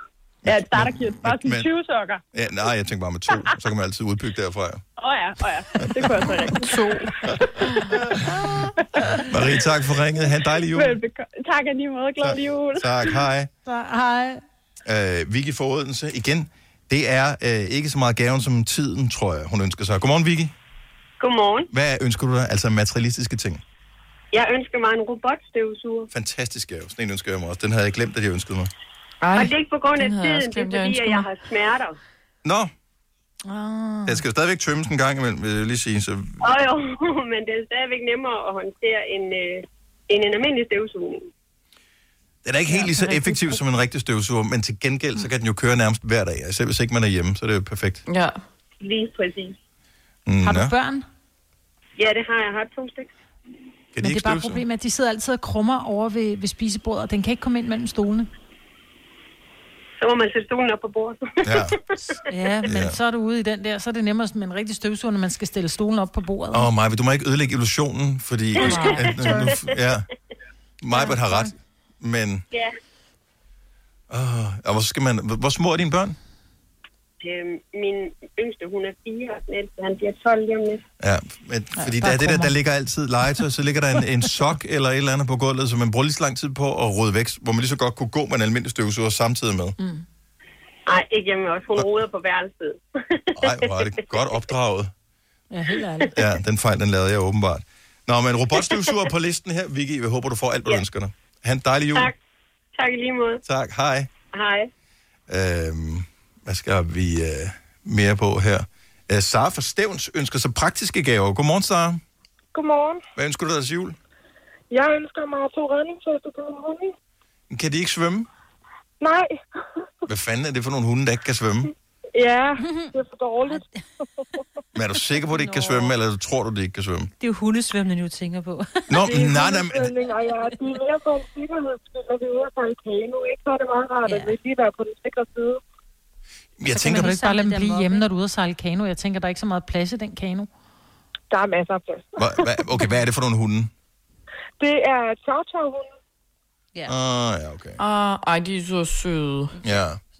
Ja, et starterkit. Bare sådan 20 men- sokker. Ja, nej, jeg tænker bare med to, så kan man altid udbygge derfra. Åh oh ja, åh oh ja. Det kunne jeg så rigtigt. to. Marie, tak for ringet. Ha' en dejlig jul. Velbekomme. Tak af lige måde. Glædelig jul. Tak, hej. Så, hej. Øh, Vicky fra Odense, igen. Det er øh, ikke så meget gaven som tiden, tror jeg, hun ønsker sig. Godmorgen, Vicky. Godmorgen. Hvad ønsker du dig? Altså materialistiske ting. Jeg ønsker mig en robotstøvsuger. Fantastisk gave. Sådan en ønsker jeg mig også. Den havde jeg glemt, at jeg ønskede mig. Ej, og det er ikke på grund af den havde jeg tiden, også det er glemt, jeg fordi, at ønskede jeg mig. har smerter. Nå, Åh, den skal jo stadigvæk tømmes en gang imellem, vil jeg lige sige. Så oh, jo, men det er stadigvæk nemmere at håndtere end, øh, end en almindelig støvsugning. Den er ikke helt lige så effektiv som en rigtig støvsuger, men til gengæld, så kan den jo køre nærmest hver dag. Selv hvis ikke man er hjemme, så er det jo perfekt. Ja. Lige præcis. Har du Børn, Ja, det har jeg. Jeg har to stykker. Kan men det de ikke er bare støvsuge? problemet, at de sidder altid og krummer over ved, ved spisebordet, og den kan ikke komme ind mellem stolene. Så må man sætte stolen op på bordet. Ja. Ja, men Ja. ja. så er du ude i den der, så er det nemmere med en rigtig støvsuger, når man skal stille stolen op på bordet. Åh, oh, Maja, du må ikke ødelægge illusionen, fordi... Nej. at- at- nu- Ja. Majbert har ret, men... ja. Oh, og hvor, skal man, hvor små er dine børn? Øhm, min yngste, hun er fire, og den ældste, han bliver 12 lige om lidt. Ja, men, fordi der der, er det der, kommer. der ligger altid legetøj, så ligger der en, en sok eller et eller andet på gulvet, som man bruger lige så lang tid på at rydde væk, hvor man lige så godt kunne gå med en almindelig støvsuger samtidig med. Nej, ikke hjemme også. Hun roder på værelset. Nej, hvor er det godt opdraget. Ja, helt ærligt. Ja, den fejl, den lavede jeg åbenbart. Nå, men robotstøvsuger på listen her. Vicky, jeg håber, du får alt, hvad du ønsker dig. Ha' en dejlig jul. Tak. Tak i lige måde. Tak, hej. Hej. Øhm, hvad skal vi øh, mere på her? Øh, Sara fra Stævns ønsker sig praktiske gaver. Godmorgen, Sara. Godmorgen. Hvad ønsker du dig til jul? Jeg ønsker mig to redningsveste til min hund. Kan de ikke svømme? Nej. Hvad fanden er det for nogle hunde, der ikke kan svømme? Ja, det er for dårligt. Men er du sikker på, at de ikke kan svømme, eller tror du, at de ikke kan svømme? Det er jo hundesvømmende, du tænker på. Nå, nej, nej, men Svømning, og jeg, det er mere for en sikkerheds skyld, når vi er ude og sejle kano, ikke? Så er det meget rart, at vi lige være på den sikre side. Så jeg kan tænker... man jo ikke bare lade dem blive hjemme, når du er ude og sejle kano. Jeg tænker, der er ikke så meget plads i den kano. Der er masser af plads. Hva, hva, okay, hvad er det for nogle hunde? Det er tavtavhunden Ja. Ah, ja, okay. Ah, ej, de er så søde. Ja.